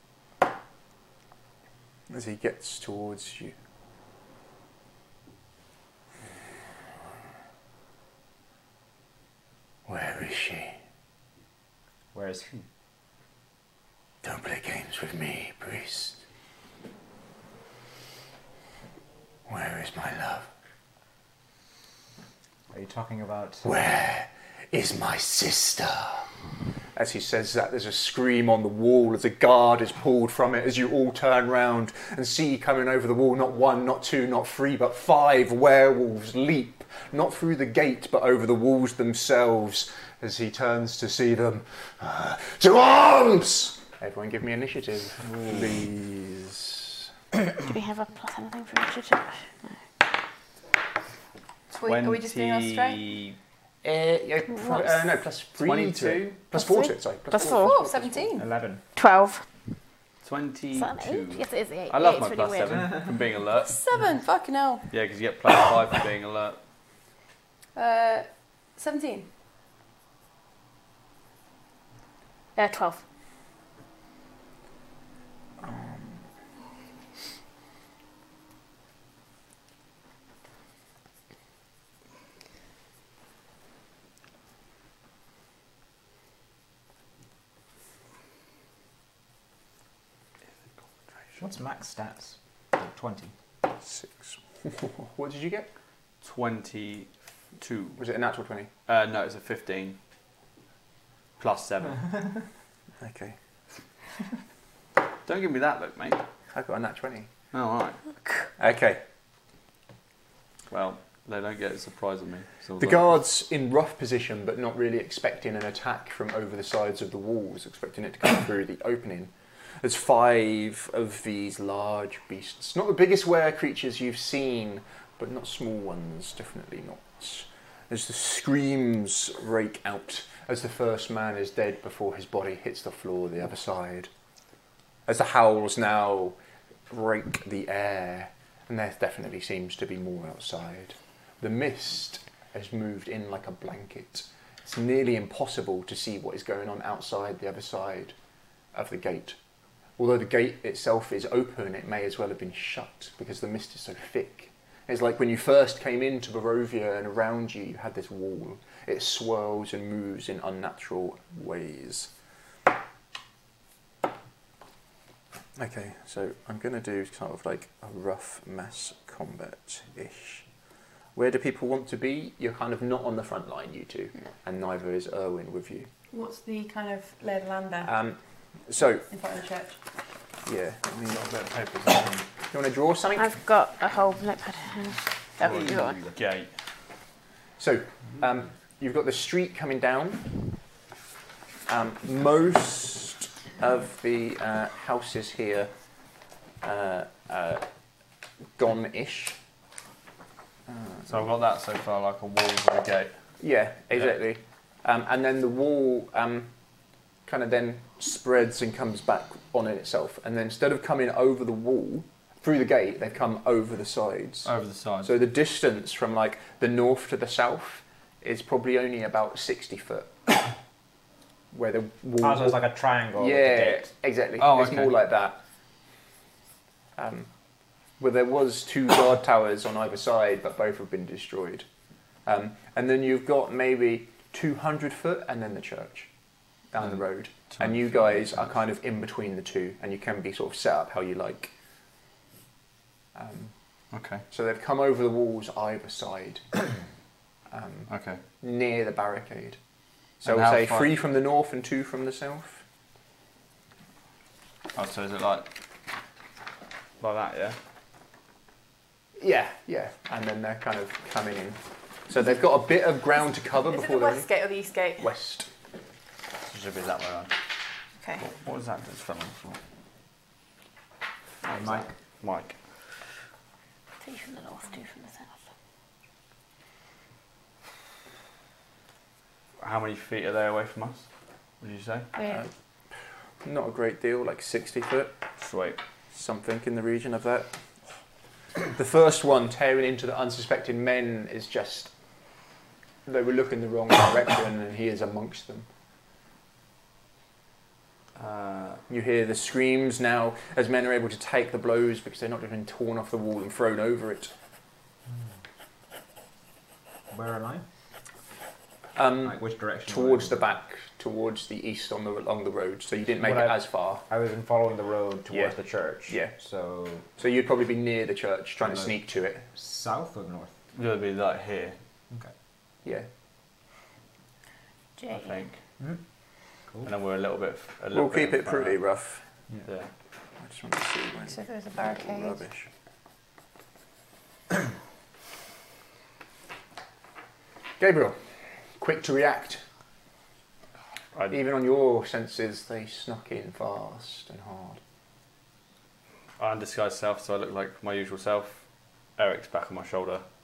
As he gets towards you, where is she? Whereas who? Don't play games with me, priest. Where is my love? Are you talking about? Where is my sister? As he says that, there's a scream on the wall as a guard is pulled from it. As you all turn round and see coming over the wall, not one, not two, not three, but five werewolves leap, not through the gate, but over the walls themselves. As he turns to see them, uh, to arms! Everyone, give me initiative, please. Do we have a plus anything for initiative? Wait, Are we just doing our straight? Uh, yeah, fr- uh, no, plus three to it. Plus Plus four three? to it, sorry. Plus to it. Oh, 17. Eleven. Twelve. Is that an Twenty-two. eight? Yes, it is the eight. E I love Eight's my really plus weird. seven from being alert. Seven, fucking hell. Yeah, because you get plus five for being alert. Uh, 17. Uh, twelve. What's max stats? Like 20. Six. what did you get? Twenty-two. Was it a natural 20? Uh, no, it's a fifteen. Plus seven. Okay. Don't give me that look, mate. I've got a nat 20. Oh, all right. Okay. Well, they don't get a surprise of me. So The guards in rough position, but not really expecting an attack from over the sides of the walls, expecting it to come through the opening. There's five of these large beasts. Not the biggest were creatures you've seen, but not small ones, definitely not. As the screams rake out, as the first man is dead before his body hits the floor the other side. As the howls now rake the air, and there definitely seems to be more outside. The mist has moved in like a blanket. It's nearly impossible to see what is going on outside the other side of the gate. Although the gate itself is open, it may as well have been shut because the mist is so thick. It's like when you first came into Barovia and around you, you had this wall. It swirls and moves in unnatural ways. Okay, so I'm going to do kind of like a rough mass combat ish. Where do people want to be? You're kind of not on the front line, you two, and neither is Erwin with you. What's the kind of lay of the land there Um, so, in front of the church? yeah. I mean, Got a bit of paper. you want to draw something? I've got a whole notepad. That would be good. Gate. So, um, you've got the street coming down. Um, most of the uh, houses here uh, uh, gone ish. So I've got that so far, like a wall with a gate. Yeah, exactly. Um, and then the wall um, kind of then spreads and comes back on in itself. And then instead of coming over the wall, through the gate, they've come over the sides. Oh, Over the side. So the distance from like the north to the south is probably only about 60 foot. Where the wall. Oh, so it's like a triangle. with the yeah, gate. exactly. Oh, it's okay. more like that. Um, well, there was two guard towers on either side, but both have been destroyed. Um, and then you've got maybe 200 foot and then the church down the Mm. road. And you guys are kind of in between the two, and you can be sort of set up how you like. Um, Okay, so they've come over the walls either side, um, okay. near the barricade. So And we'll how say far- three from the north and two from the south. Oh, so is it like. Like that, yeah? Yeah, yeah. And then they're kind of coming in. So they've got a bit of ground to cover Is it before the they're west gate or the east gate? in. west. So it should be that way around. Okay. What, what was that that's fell on the floor? Oh, Mike. Mike. Three from the north, two from the south. How many feet are they away from us? Would you say? Weird. Uh, Not a great deal, like 60 foot, Sweet. something in the region of that. The first one tearing into the unsuspecting men is just. They were looking the wrong direction and he is amongst them. Uh, You hear the screams now as men are able to take the blows because they're not just been torn off the wall and thrown over it. Where am I? Um, Like, which direction? am I towards the in? back, towards the east on the along the road. So you didn't make Would it I- as far. I was in following the road towards Yeah. the church. Yeah. So, So you'd probably be near the church trying to No. sneak to it. south or north? it'll be like here, Okay. Yeah. I Jay. think. Mhm. Cool. And then we're a little bit. A little We'll keep bit it pretty further. rough. Yeah. uh, I just want to see when. So there's a barricade. Rubbish. Gabriel, quick to react. I- Even on your senses, they snuck in fast and hard. I undisguised self, so I look like my usual self. Eric's back on my shoulder.